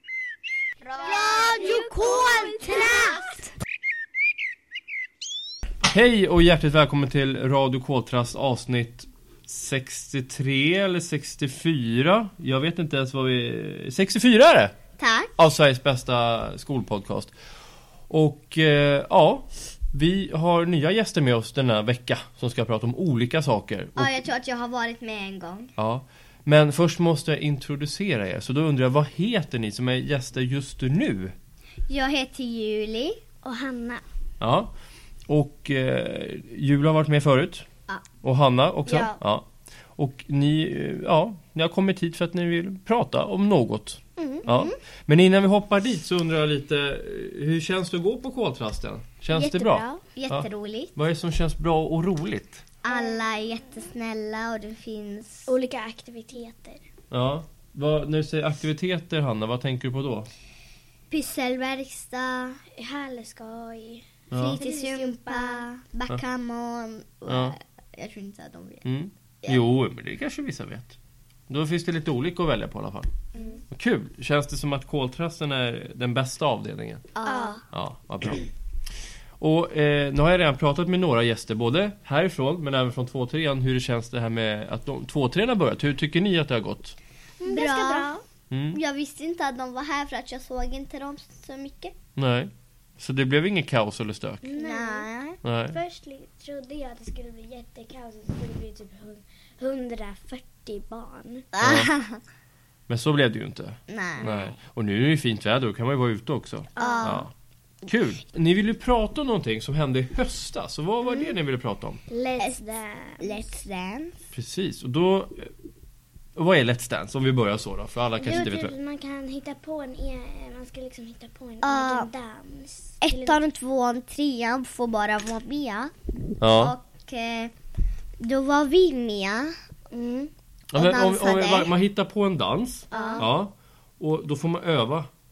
Radio Koltrast! Hej och hjärtligt välkommen till Radio Koltrast avsnitt 63 eller 64. Jag vet inte ens vad vi... 64 är det! Tack. Av Sveriges bästa skolpodcast. Och eh, ja, vi har nya gäster med oss denna vecka som ska prata om olika saker. Och, Ja, jag tror att jag har varit med en gång. ja. Men först måste jag introducera er, så då undrar jag vad heter ni som är gäster just nu? Jag heter Julie. Och Hanna. Ja. Och eh, Julia har varit med förut. Ja. Och Hanna också. Ja. Och ni, eh, ja, ni har kommit hit för att ni vill prata om något. Mm. Ja. Men innan vi hoppar dit så undrar jag lite, eh, hur känns det att gå på koltrasten? Känns det bra? Jätteroligt. Vad är det som känns bra och roligt? Alla är jättesnälla och det finns... Olika aktiviteter. Ja. Vad, när du säger aktiviteter Hanna, vad tänker du på då? Pysselverkstad, Härleskoj. Ja. fritidsgympa, backgammon. och, Ja. Jag tror inte att de vet. Mm. Jo, men det kanske vissa vet. Då finns det lite olika att välja på i alla fall. Mm. Vad Kul! Känns det som att koltrasten är den bästa avdelningen? Ja. Ja, vad bra. Och eh, nu har jag redan pratat med några gäster, både härifrån men även från 2-3 hur det känns det här med att de 2-3 har börjat. Hur tycker ni att det har gått? Bra. Ganska bra. Mm. Jag visste inte att de var här för att jag såg inte dem så mycket. Nej. Så det blev inget kaos eller stök? Nej. Nej. Först li- trodde jag att det skulle bli jättekaos och så skulle det bli typ hun- 140 barn. Ja. Men så blev det ju inte. Nej. Nej. Och nu är det ju fint väder, då kan man ju vara ute också. Ja. Ja. Kul! Ni ville ju prata om någonting som hände i höstas, så vad var det ni ville prata om? Let's dance. Let's dance. Precis, och då... eh, Vad är Let's Dance? Om vi börjar så då, för alla kanske Jo, inte vet typ vad... man kan hitta på en e- man ska liksom hitta på en Ja. egen dans. Eller- Ettan, tvåan, trean får bara vara med. Ja. Och eh, då var vi med. Mm. Ja, Och men om, om, dansade. man hittar på en dans. Ja. Mm. Ja. Och då får man öva.